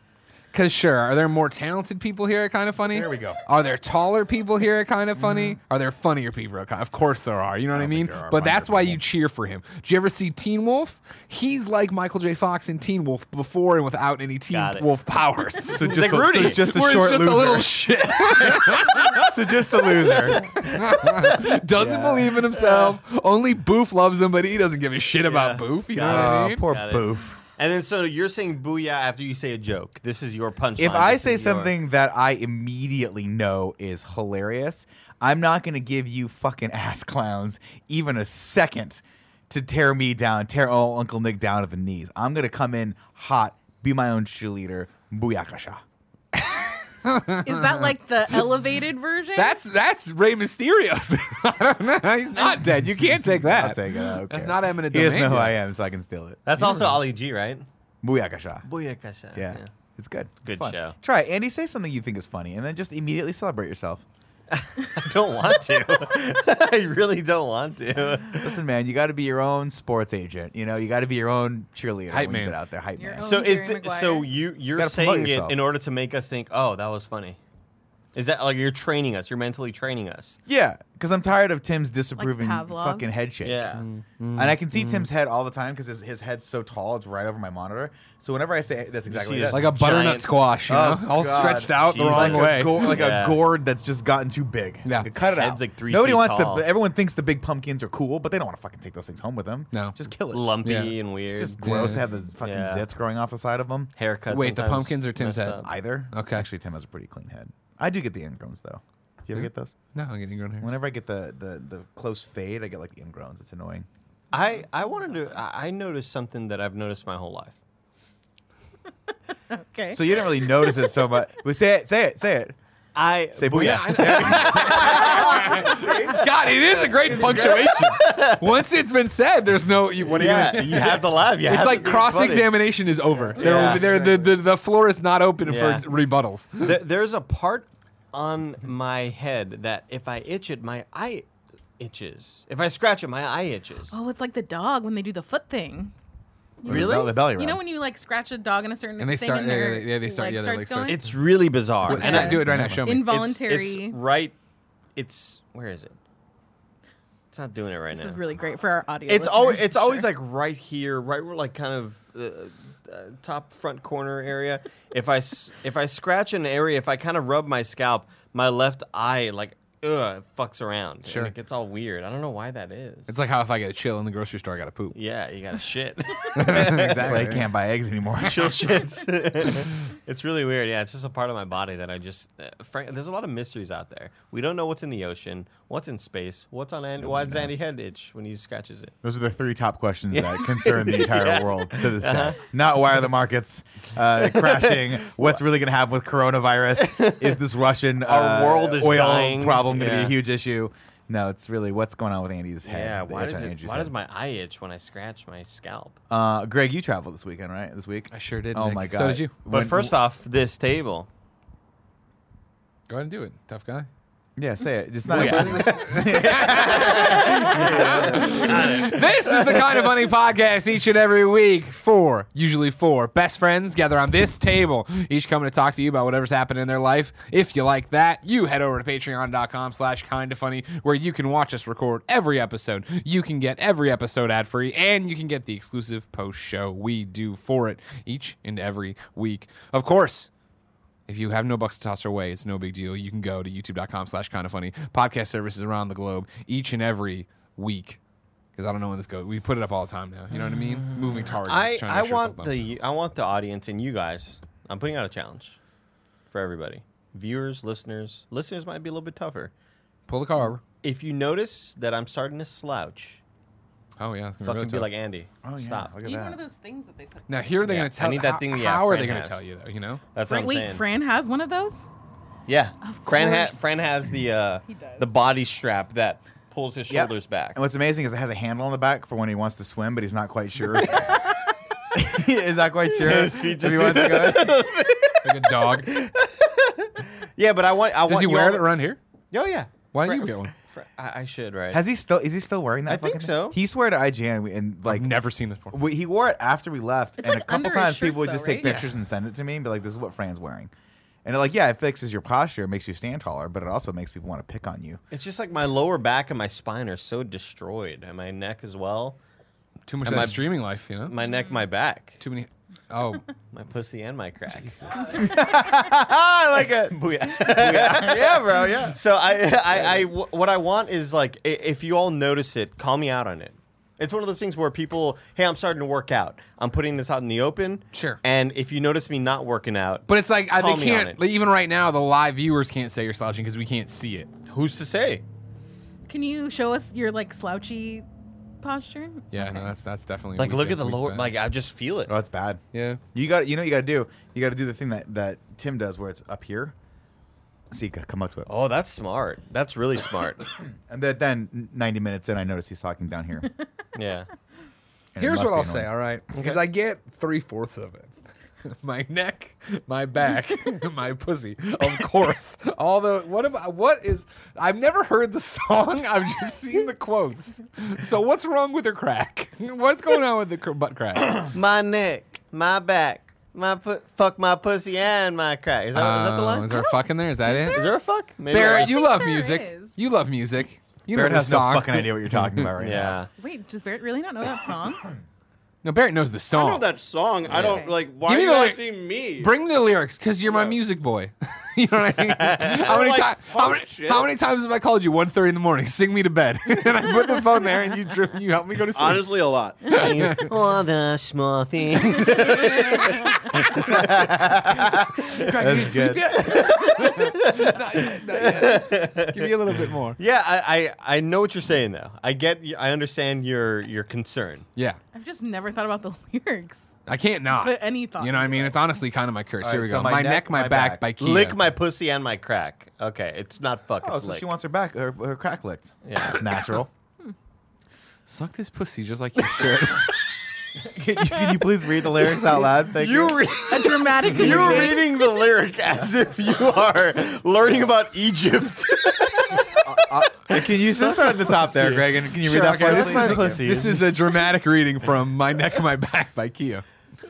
Because sure, are there more talented people here at Kind of Funny? There we go. Are there taller people here at Kind of Funny? Are there funnier people? At kind of course there are. You know what I, mean? there are But that's funnier why people. you cheer for him. Did you ever see Teen Wolf? He's like Michael J. Fox in Teen Wolf before and without any Teen Got it. Wolf powers. so It's just like a, so Rudy. just a Where it's short just loser. a little shit. so just a loser. doesn't Yeah. believe in himself. Only Boof loves him, but he doesn't give a shit about Boof. You know what I Aw, mean? Uh, poor Got it. boof. And then so you're saying "booyah" after you say a joke. This is your punchline. If I This say is your- something that I immediately know is hilarious, I'm not going to give you fucking ass clowns even a second to tear me down, tear old Uncle Nick down to the knees. I'm going to come in hot, be my own cheerleader, booyakasha. Is that like the elevated version? That's that's Rey Mysterio's. I don't know. He's not dead. You can't take that. I'll take it. I don't That's care. not eminent He doesn't know domain who yet. I am, so I can steal it. that's also Ali G, right? Booyakasha. Booyah, Kasha. Yeah. It's good. It's Good fun. show. Try it. Andy, say something you think is funny, and then just immediately celebrate yourself. I don't want to. I really don't want to. Listen, man, you got to be your own sports agent. You know, you got to be your own cheerleader Hype when man. you get out there, hype Your man. own- So is Jerry the, so Maguire. you you're Gotta promote saying it yourself. in order to make us think, oh, that was funny. Is that like you're training us? You're mentally training us. Yeah, because I'm tired of Tim's disapproving Pavlov? fucking head shake. Yeah. Mm, And I can see Tim's head all the time because his, his head's so tall, it's right over my monitor. So whenever I say that's exactly what it see his- is. like a butternut Giant- squash, you know, Oh, all God. stretched out the Jeez. wrong like way. a gourd, like Yeah. a gourd that's just gotten too big. Yeah. Like, cut it Head's out. like three Nobody feet wants tall. the. Everyone thinks the big pumpkins are cool, but they don't want to fucking take those things home with them. No. just kill it. Lumpy Yeah. and weird. It's just gross to Yeah. have the fucking Yeah. zits growing off the side of them. haircuts. Wait, the sometimes pumpkins or Tim's messed head? up. Either. Okay. Actually, Tim has a pretty clean head. I do get the ingrowns though. Do Hmm? you ever get those? No, I'm getting grown hair. Whenever I get the, the, the close fade, I get like the ingrowns. It's annoying. I I wanted to. I I noticed something that I've noticed my whole life. Okay. Eh. So you didn't really notice it so much. But say it, say it, say it. I Say Well, yeah, booyah. God, it is a great punctuation. Once it's been said, there's no. You, what do you? yeah, you have to laugh. You It's have like to be cross funny. examination is over. Yeah. They're, they're, the, the, the floor is not open Yeah. for rebuttals. There- there's a part on my head that if I itch it, my eye itches. If I scratch it, my eye itches. oh, it's like the dog when they do the foot thing. Really? The, bel- the belly rub. You know when you like scratch a dog in a certain And they thing start- and yeah, their yeah, yeah, they start- leg yeah, their starts leg going? starts- It's really bizarre. Wait, And yeah, I- do it right now. Show me. It's- involuntary. It's right. It's where is it? It's not doing it right this now. is really great for our audio. it's always listeners, it's for always sure. like right here, right where like kind of uh, uh, top front corner area. If I s- if I scratch an area, if I kind of rub my scalp, my left eye like ugh it fucks around. and Sure. it gets all weird. I don't know why that is. It's like how if I get a chill in the grocery store, I got to poop. yeah, you got to shit. That's why I can't buy eggs anymore. Chill shits. it's really weird. Yeah, it's just a part of my body that I just. Uh, frank, there's a lot of mysteries out there. We don't know what's in the ocean, what's in space, what's on. Andy, why does Andy head itch when he scratches it? Those are the three top questions that concern the entire world to this day. Uh-huh. Not why are the markets uh, crashing? What's really going to happen with coronavirus? Is this Russian Our uh, world is oil dying. problem going to Yeah. be a huge issue? No, it's really what's going on with Andy's head. Yeah, the why itch does on it, Andrew's why head. does my eye itch when I scratch my scalp? Uh, Greg, you traveled this weekend, right? This week? I sure did, Oh Nick. my god! So did you. But first off, this table. Go ahead and do it, tough guy. yeah, say it. It's not. This is the kind of funny podcast each and every week. Four, usually four, best friends gather on this table, each coming to talk to you about whatever's happened in their life. If you like that, you head over to patreon.com slash kind of funny, where you can watch us record every episode. You can get every episode ad free, and you can get the exclusive post show we do for it each and every week. Of course, if you have no bucks to toss our way, it's no big deal. You can go to youtube.com slash kind of funny. Podcast services around the globe each and every week. Because I don't know when this goes. We put it up all the time now. You know what I mean? Moving targets. I, trying to I make sure it's all want done. the I want the audience and you guys. I'm putting out a challenge for everybody. Viewers, listeners. Listeners might be a little bit tougher. Pull the car over. If you notice that I'm starting to slouch, Oh, yeah. it's gonna fucking really be tough. like Andy. Oh, yeah. Stop. Look at You need that. one of those things that they put. Now, here are they Yeah, going I to tell need that how- thing that, yeah, How are Fran they going to has. tell you, though? You know? That's Fran, what I'm wait, saying. Fran has one of those. yeah. Of Fran has course. Fran has the uh, He does. the body strap that pulls his Yep. shoulders back. And what's amazing is it has a handle on the back for when he wants to swim, but he's not quite sure. he's not quite sure. His feet if just he wants to go. Like a dog. Yeah, but I want I want Does he you wear all- it around here? Oh yeah. Why don't Fran- you get one? Fran- I, I should, right? Has he still? Is he still wearing that? I think fucking so. Thing? He swore to IGN we- and like I've never seen this before. we, he wore it after we left, It's and like a couple under his times people would shirts, just though, take right? pictures and send it to me and be like, "This is what Fran's wearing," and they're like, "Yeah, it fixes your posture, it makes you stand taller, but it also makes people want to pick on you." It's just like my lower back and my spine are so destroyed, and my neck as well. Too much Am of that I- streaming life, you know? My neck, Mm. my back, Too many. Oh, my pussy, and my cracks. Ah, I like it. yeah, bro. Yeah. So I, I, I w- what I want is like, i- if you all notice it, call me out on it. It's one of those things where people, hey, I'm starting to work out. I'm putting this out in the open. Sure. And if you notice me not working out, but it's like I, Call they me on can't. it. Like, even right now, the live viewers can't say you're slouching because we can't see it. who's to say? Can you show us your like slouchy posture? Yeah, no, that's that's definitely Like, weak- look at the weak lower. back. Like, I just feel it. Oh, that's bad. yeah, You got. You know, what you got to do. You got to do the thing that that Tim does, where it's up here, so you c- come up to it. Oh, that's smart. That's really smart. And then, then 90 minutes in, I notice he's talking down here. And yeah. it Here's must what be I'll annoying. say, all right? Because I get three fourths of it. my neck, my back, my pussy. Of course. All the what about what is I've never heard the song. I've just seen the quotes. So what's wrong with her crack? what's going on with the cr- butt crack? My neck, my back, my pu- fuck my pussy and my crack. Is that, is that the Oh, line? Is there a fuck in there? Is that it? Is there a fuck? Maybe Barrett, I- you think love there music. is. You love music. You Barrett know the has no song. fucking idea what you're talking about right now. Yeah. Wait, does Barrett really not know that song? No, Barrett knows the I song. Oh. know that song. I don't like. Why Give are me you the asking me? Bring the lyrics because you're my Yeah. music boy. you know what I mean? how, many like, ti- how, fuck many, shit. how many times have I called you 1.30 in the morning? Sing me to bed. and I put the phone there and Oh, you drip, you help me go to sleep. Honestly, a lot. Things, all the small things. Greg, That's you sleep good. yet? Not yet, not yet. Give me a little bit more. yeah, I, I I know what you're saying though. I get. y- I understand your your concern. Yeah. I've just never thought about the lyrics. I can't not. Put any thought You know what I into mean? it. It's honestly kind of my curse. All Here right, we so go. my my neck, neck, my, my back, back. by Kia. Lick my pussy and my crack. Okay, it's not fuck. Oh, it's so lick. she wants her back, her, her crack licked. Yeah. it's natural. Suck this pussy just like you should. Can you please read the lyrics out loud? Thank you. you re- A dramatic. you're lyric. reading the lyric as if you are learning about Egypt. Can you just start at the top there, pussy. Greg? And can you Sure, read that okay, part, this please? is- Thank you. pussy. This is a dramatic reading from My Neck, My Back by Kia.